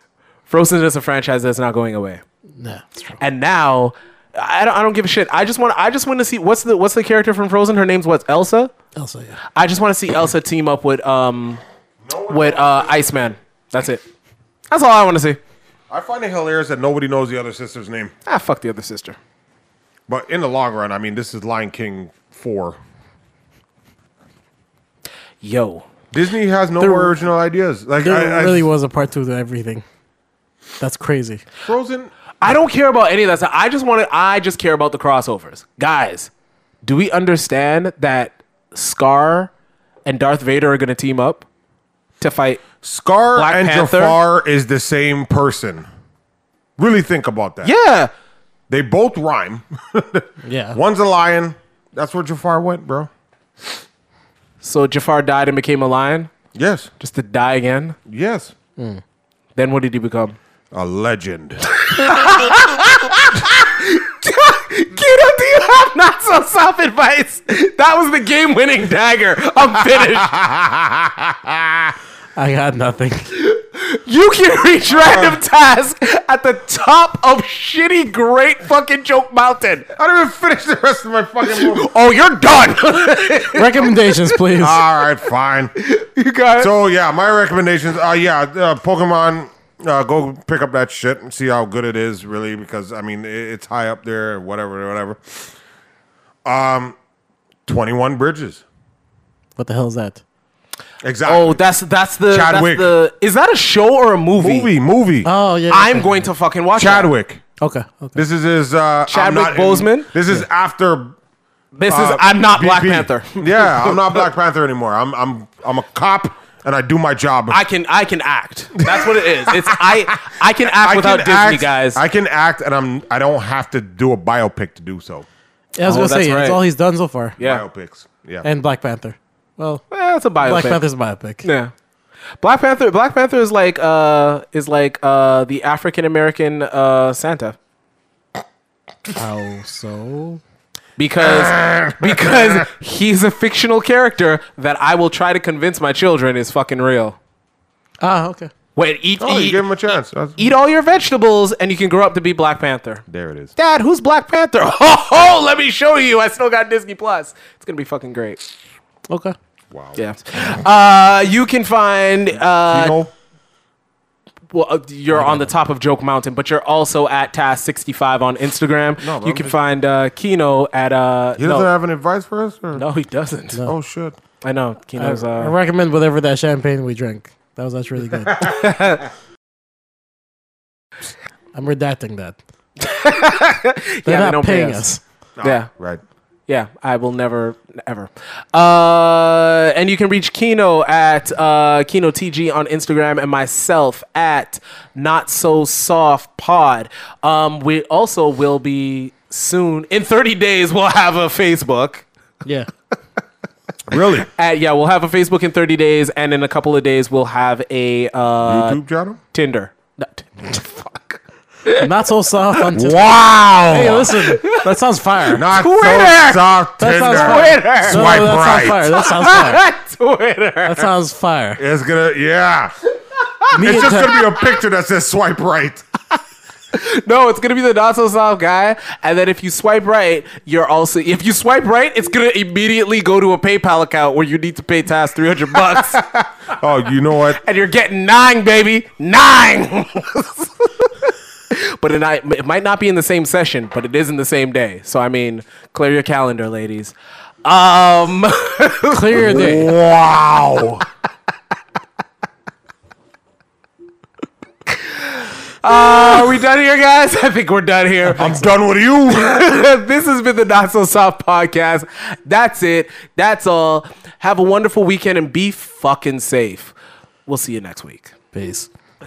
Frozen is a franchise that's not going away. Nah, that's true. And now I don't, I don't give a shit. I just want I just want to see what's the what's the character from Frozen? Her name's what's Elsa. Also, yeah. I just want to see Elsa team up with um with uh Iceman. That's it. That's all I want to see. I find it hilarious that nobody knows the other sister's name. Ah, fuck the other sister. But in the long run, I mean, this is Lion King 4. Yo, Disney has no more original ideas. Like, There I, I, really was a part two to everything. That's crazy. Frozen. I don't care about any of that stuff. I just want to. I just care about the crossovers, guys. Do we understand that Scar and Darth Vader are going to team up to fight? Scar Black and Panther? Jafar is the same person. Really think about that. Yeah, They both rhyme. Yeah. One's a lion. That's where Jafar went, bro. So Jafar died and became a lion, Yes. just to die again. Yes. Then what did he become? A legend. Kiddo, do you have not so soft advice? That was the game-winning dagger. I'm finished. I got nothing. you can reach random task at the top of shitty great fucking joke mountain. I don't even finish the rest of my fucking movie. Oh, you're done. Recommendations, please. Uh, All right, fine. you got it. So yeah, my recommendations. Uh, yeah, uh, Pokemon. Uh, go pick up that shit and see how good it is, really, because I mean it, it's high up there, whatever, whatever. Um, Twenty One Bridges. What the hell is that? Exactly. Oh, that's that's the Chadwick. That's the, is that a show or a movie? movie, movie. Oh yeah. I'm going to fucking watch that. Chadwick. Okay. Okay. This is his. Uh, I'm Chadwick not in- Boseman? this is after. This uh, is I'm not Black BP. Panther. yeah, I'm not Black Panther anymore. I'm I'm I'm a cop and I do my job. I can I can act. That's what it is. It's I I can act I without can Disney act- guys. I can act, and I'm I don't have to do a biopic to do so. Yeah, I was Oh, gonna say that's yeah, that's right. all he's done so far. yeah, Biopics, yeah. And Black Panther. Well, that's a biopic. Black Panther's a biopic. Yeah. Black Panther Black Panther is like uh is like uh the African American uh Santa. How so? Because because he's a fictional character that I will try to convince my children is fucking real. Ah, okay. Wait, eat oh, you eat, gave him a chance. That's- eat all your vegetables and you can grow up to be Black Panther. there it is. Dad, who's Black Panther? Oh, oh let me show you. I still got Disney Plus. It's gonna be fucking great. Okay. Wow. Yeah. Uh, you can find uh, You know, Well, uh, you're on the top of Joke Mountain, but you're also at Taz65 on Instagram. No, but you I'm can just- find uh, Kino at. Uh, he doesn't no. have any advice for us. Or? no, he doesn't. Oh shit. I know. Kino's. I Uh, recommend whatever that champagne we drank. That was that's really good. I'm redacting that. They're they not don't pay paying us. us. yeah, Right. yeah. I will never, ever. Uh, and you can reach Kino at uh, Kino TG on Instagram and myself at Not So Soft Pod. Um, we also will be soon, in 30 days, we'll have a Facebook. Yeah. Really? Uh, yeah, we'll have a Facebook in 30 days, and in a couple of days, we'll have a uh, YouTube channel. Tinder. No, t- Not so soft on Tinder. Wow. Hey, listen, that sounds fire. Not Twitter! so soft. That Tinder. sounds fire. No, Swipe that right. sounds fire. That sounds fire. Twitter. That sounds fire. It's gonna. Yeah. Me It's and just Ted- gonna be a picture that says swipe right. No, it's gonna be the not so soft guy, and then if you swipe right, you're also if you swipe right, it's gonna immediately go to a PayPal account where you need to pay Taz 300 bucks, Oh, you know what? and you're getting nine, baby, nine. But it, not, it might not be in the same session, but it is in the same day. So I mean, clear your calendar, ladies. Um, clear your day. Wow. are we done here, guys? I think we're done here. I'm done with you. this has been the Not So Soft podcast. That's it. That's all. Have a wonderful weekend and be fucking safe. We'll see you next week. Peace.